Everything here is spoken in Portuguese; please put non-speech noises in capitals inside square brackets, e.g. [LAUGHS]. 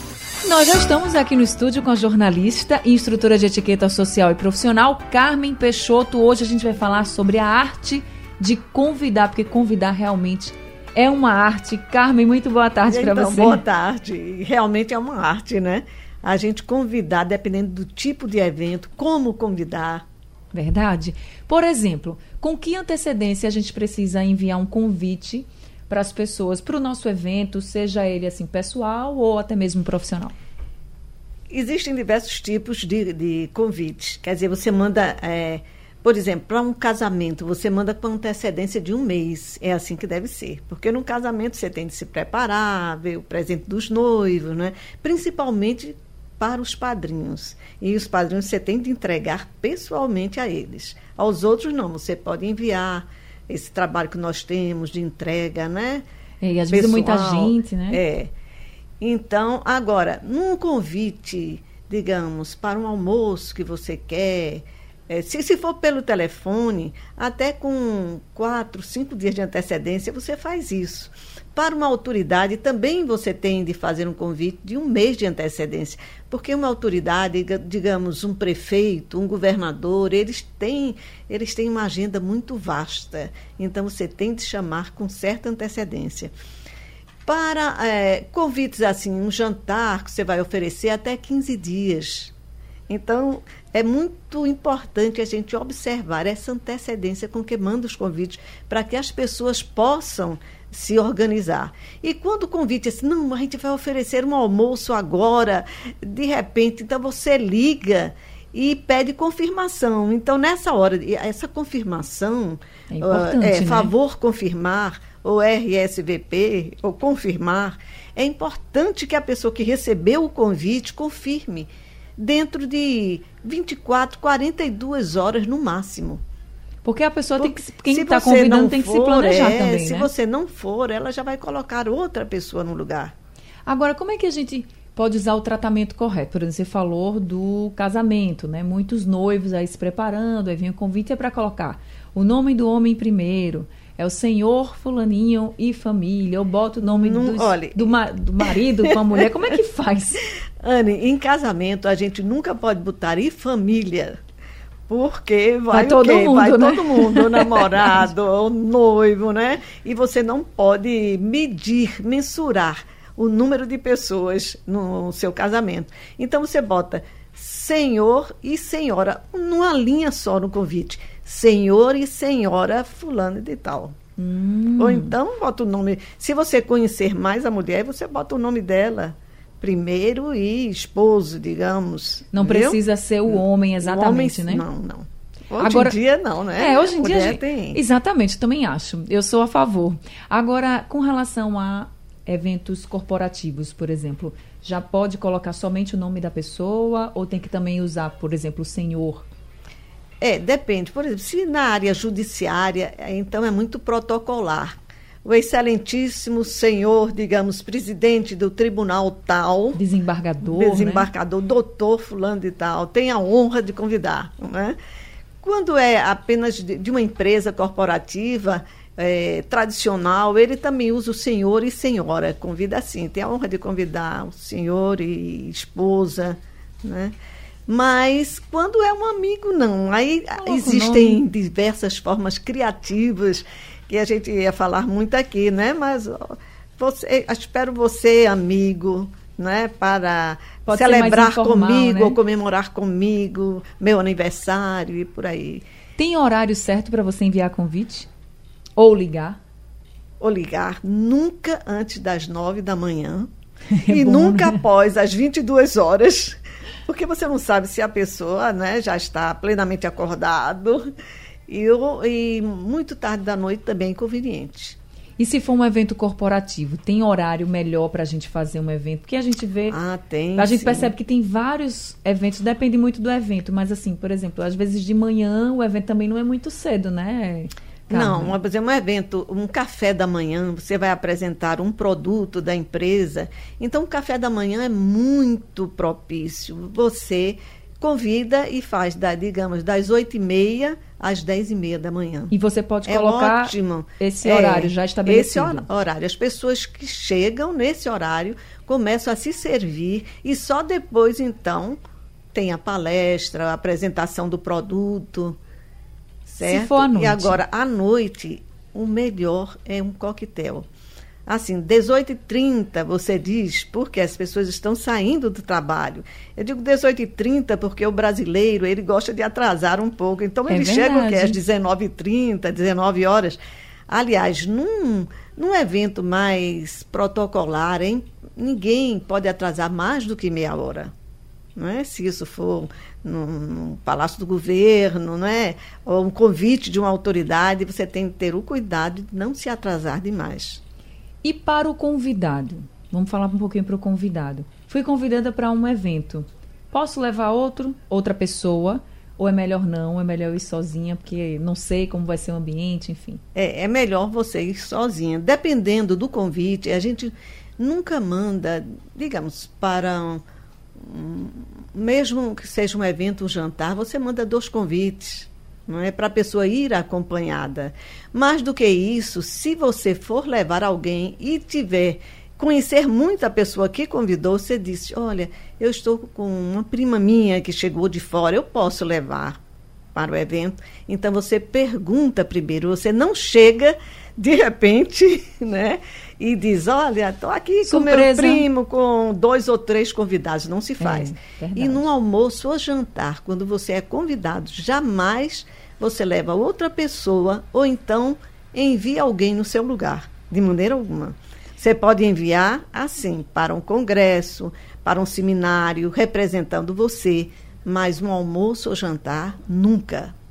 Nós já estamos aqui no estúdio com a jornalista e instrutora de etiqueta social e profissional, Carmen Peixoto. Hoje a gente vai falar sobre a arte de convidar, porque convidar realmente é uma arte. Carmen, muito boa tarde para então, você. Boa tarde. Realmente é uma arte, né? A gente convidar, dependendo do tipo de evento, como convidar. Verdade. Por exemplo, com que antecedência a gente precisa enviar um convite para as pessoas para o nosso evento, seja ele assim pessoal ou até mesmo profissional? Existem diversos tipos de, de convites. Quer dizer, você manda, é, por exemplo, para um casamento, você manda com antecedência de um mês. É assim que deve ser. Porque no casamento você tem de se preparar, ver o presente dos noivos, né? principalmente para os padrinhos. E os padrinhos você tem de entregar pessoalmente a eles. Aos outros, não. Você pode enviar esse trabalho que nós temos de entrega, né? E às vezes muita gente, né? É. Então, agora, num convite, digamos, para um almoço que você quer, é, se, se for pelo telefone, até com quatro, cinco dias de antecedência, você faz isso. Para uma autoridade, também você tem de fazer um convite de um mês de antecedência, porque uma autoridade, digamos, um prefeito, um governador, eles têm, eles têm uma agenda muito vasta. Então, você tem de chamar com certa antecedência. Para é, convites assim, um jantar que você vai oferecer até 15 dias. Então, é muito importante a gente observar essa antecedência com que manda os convites, para que as pessoas possam se organizar. E quando o convite é assim, não, a gente vai oferecer um almoço agora, de repente, então você liga e pede confirmação. Então, nessa hora, essa confirmação, é, é né? favor confirmar, ou RSVP, ou confirmar, é importante que a pessoa que recebeu o convite confirme dentro de 24, 42 horas no máximo. Porque a pessoa Porque tem que quem se está convidando tem que se for, planejar é, também, Se né? você não for, ela já vai colocar outra pessoa no lugar. Agora, como é que a gente pode usar o tratamento correto? Por exemplo, você falou do casamento, né? Muitos noivos aí se preparando, aí vem o convite é para colocar o nome do homem primeiro. É o senhor fulaninho e família. Eu boto o nome Não, dos- olha- do, ma- do marido com a mulher. Como é que [LAUGHS] faz? Anne, em casamento a gente nunca pode botar e família. Porque vai, Vai o todo quê? mundo, vai né? todo mundo, o [LAUGHS] namorado, o noivo, né? E você não pode medir, mensurar o número de pessoas no seu casamento. Então você bota senhor e senhora numa linha só no convite. Senhor e senhora fulano de tal. Hum. Ou então bota o nome. Se você conhecer mais a mulher, você bota o nome dela primeiro e esposo, digamos. Não viu? precisa ser o homem exatamente, O né? homem, Não, não. Hoje Agora- em dia não, né? É, hoje em dia. tem. Exatamente, também acho. Eu sou a favor. Agora, com relação a eventos corporativos, por exemplo, já pode colocar somente o nome da pessoa ou tem que também usar, por exemplo, o senhor? É, depende. Por exemplo, se na área judiciária, então é muito protocolar. O excelentíssimo senhor, digamos, presidente do tribunal tal, Desembargador, né? desembarcador, doutor fulano de tal, tem a honra de convidar. Né? Quando é apenas de, uma empresa corporativa é, tradicional, ele também usa o senhor e senhora, convida assim, tem a honra de convidar o senhor e esposa, né? Mas quando é um amigo, não. Aí Coloca existem diversas formas criativas que a gente ia falar muito aqui, né? Mas você, espero você, amigo, né? Para Pode celebrar informal, comigo né? ou comemorar comigo meu aniversário e por aí. Tem horário certo para você enviar convite? Ou ligar? Ou ligar nunca antes das nove da manhã [LAUGHS] É e bom, nunca né? após as 22 horas, porque você não sabe se a pessoa né, já está plenamente acordado e, o- e muito tarde da noite também é inconveniente. E se for um evento corporativo, tem horário melhor para a gente fazer um evento? Porque a gente vê. Ah, tem. A gente sim. percebe que tem vários eventos, depende muito do evento, mas assim, por exemplo, às vezes de manhã o evento também não é muito cedo, né? Não, Carmen? por exemplo, um evento, um café da manhã, você vai apresentar um produto da empresa. Então, o café da manhã é muito propício. Você convida e faz, da, digamos, das 8h30 às 10h30 da manhã. E você pode colocar é ótimo. esse horário é, já estabelecido. Esse horário. As pessoas que chegam nesse horário começam a se servir e só depois, então, tem a palestra, a apresentação do produto. Certo? Se for à noite. E agora, à noite, o melhor é um coquetel. Assim, 18h30, você diz, porque as pessoas estão saindo do trabalho. Eu digo 18h30 porque o brasileiro, ele gosta de atrasar um pouco. Então, É ele chega que é às verdade. 19h30, 19 horas. Aliás, num, num evento mais protocolar, hein, ninguém pode atrasar mais do que meia hora. Não é? Se isso for no, no Palácio do Governo, não é? ou um convite de uma autoridade, você tem que ter o cuidado de não se atrasar demais. E para o convidado? Vamos falar um pouquinho para o convidado. Fui convidada para um evento. Posso levar outro, outra pessoa? Ou é melhor não? É melhor ir sozinha, porque não sei como vai ser o ambiente, enfim. É, é melhor você ir sozinha. Dependendo do convite, a gente nunca manda, digamos, para um- mesmo que seja um evento, um jantar, você manda dois convites, não é para a pessoa ir acompanhada. Mais do que isso, se você for levar alguém e tiver conhecer muito a pessoa que convidou, você disse: "Olha, eu estou com uma prima minha que chegou de fora, eu posso levar?" para o evento. Então você pergunta primeiro, você não chega de repente, [LAUGHS] né? E diz, olha, estou aqui com meu Surpresa. primo, com dois ou três convidados. Não se faz. É, e num almoço ou jantar, quando você é convidado, jamais você leva outra pessoa ou então envia alguém no seu lugar, de maneira alguma. Você pode enviar assim para um congresso, para um seminário, representando você, mas um almoço ou jantar, nunca.